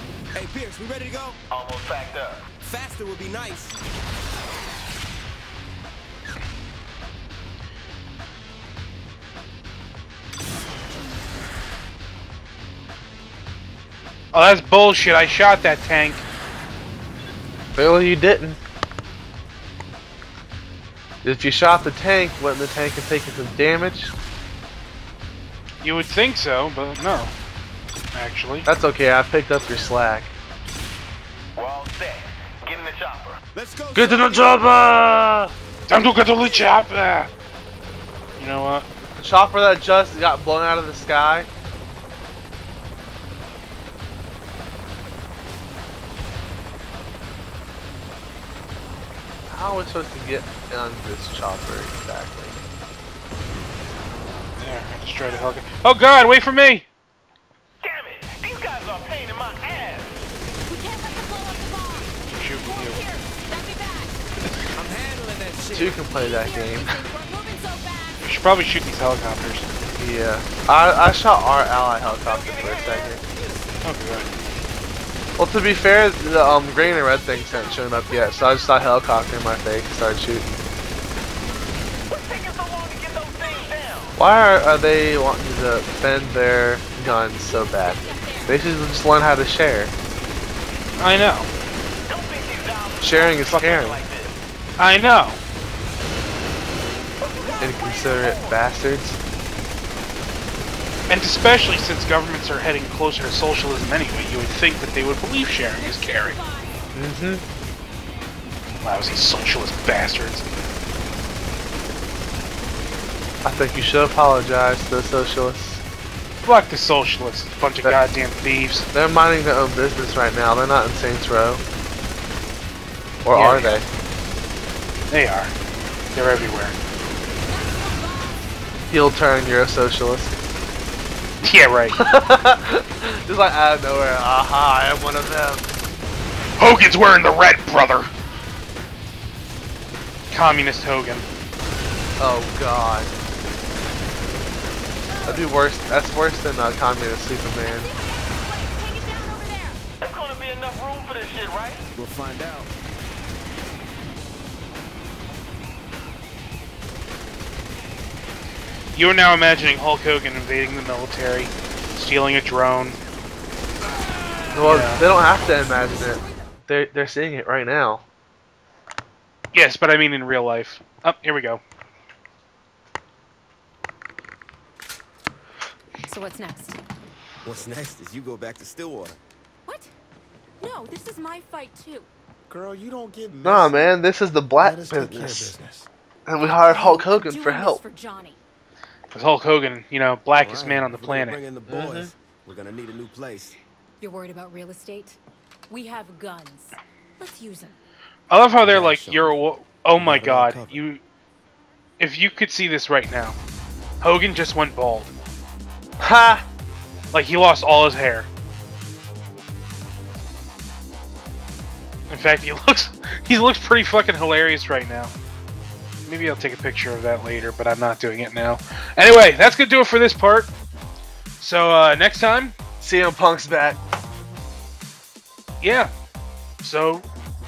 Hey, Pierce, we ready to go? Almost backed up. Faster would be nice. Oh, that's bullshit. I shot that tank. Clearly you didn't. If you shot the tank, wouldn't the tank have taken some damage? You would think so, but no. Actually. That's okay, I picked up your slack. We're all set. Get in the chopper. Let's go. Get to the chopper! Time to get to the chopper! You know what? The chopper that just got blown out of the sky. How are we supposed to get on this chopper exactly? There, I destroyed the helicopter. Oh god, wait for me! Damn it! These guys are a pain in my ass. We can't let them blow up the bomb. Shooting Over you. here. Stand me back. I'm handling that shit. Two can play that game. We're moving so fast. We should probably shoot these helicopters. Yeah. I, I shot our ally helicopter for a second. Oh good. Well, to be fair, the um, green and red things hadn't shown up yet, so I just saw a helicopter in my face and started shooting. What's taking so long to get those things down? Why are, are they wanting to defend their guns so bad? They should just learn how to share. I know. Don't think these dials Sharing is caring. I know. Inconsiderate bastards. And especially since governments are heading closer to socialism anyway, you would think that they would believe sharing is caring. Mm-hmm. Lousy socialist bastards. I think you should apologize to the socialists. Fuck the socialists, bunch of That- goddamn thieves. They're minding their own business right now. They're not in Saints Row. Or Yeah, are they? They are. They're everywhere. Heel turn, you're a socialist. Yeah, right. just like out of nowhere, aha, I am one of them. Hogan's wearing the red, brother. Communist Hogan. Oh god. That'd be worse. That's worse than uh, Communist Superman. Take it down over there. There's gonna be enough room for this shit, right? We'll find out. You're now imagining Hulk Hogan invading the military, stealing a drone. Well, Yeah. they don't have to imagine it. They're they're seeing it right now. Yes, but I mean in real life. Up, here we go. So what's next? What's next is you go back to Stillwater. What? No, this is my fight too. Girl, you don't get messy. Nah, man, this is the black Let us take care of business, business. and we hired Hulk I'm Hogan doing for this help. for Johnny. With Hulk Hogan, you know, blackest Alright, man on the if we're gonna planet. Bring in the uh-huh. boys. We're gonna need a new place. You're worried about real estate? We have guns. Let's use them. I love how they're Yeah, like, Sean. you're. Oh my got it all god, you. If you could see this right now, Hogan just went bald. Ha! Like he lost all his hair. In fact, he looks he looks pretty fucking hilarious right now. Maybe I'll take a picture of that later, but I'm not doing it now. Anyway, that's gonna do it for this part. So uh, next time, CM Punk's back. yeah. So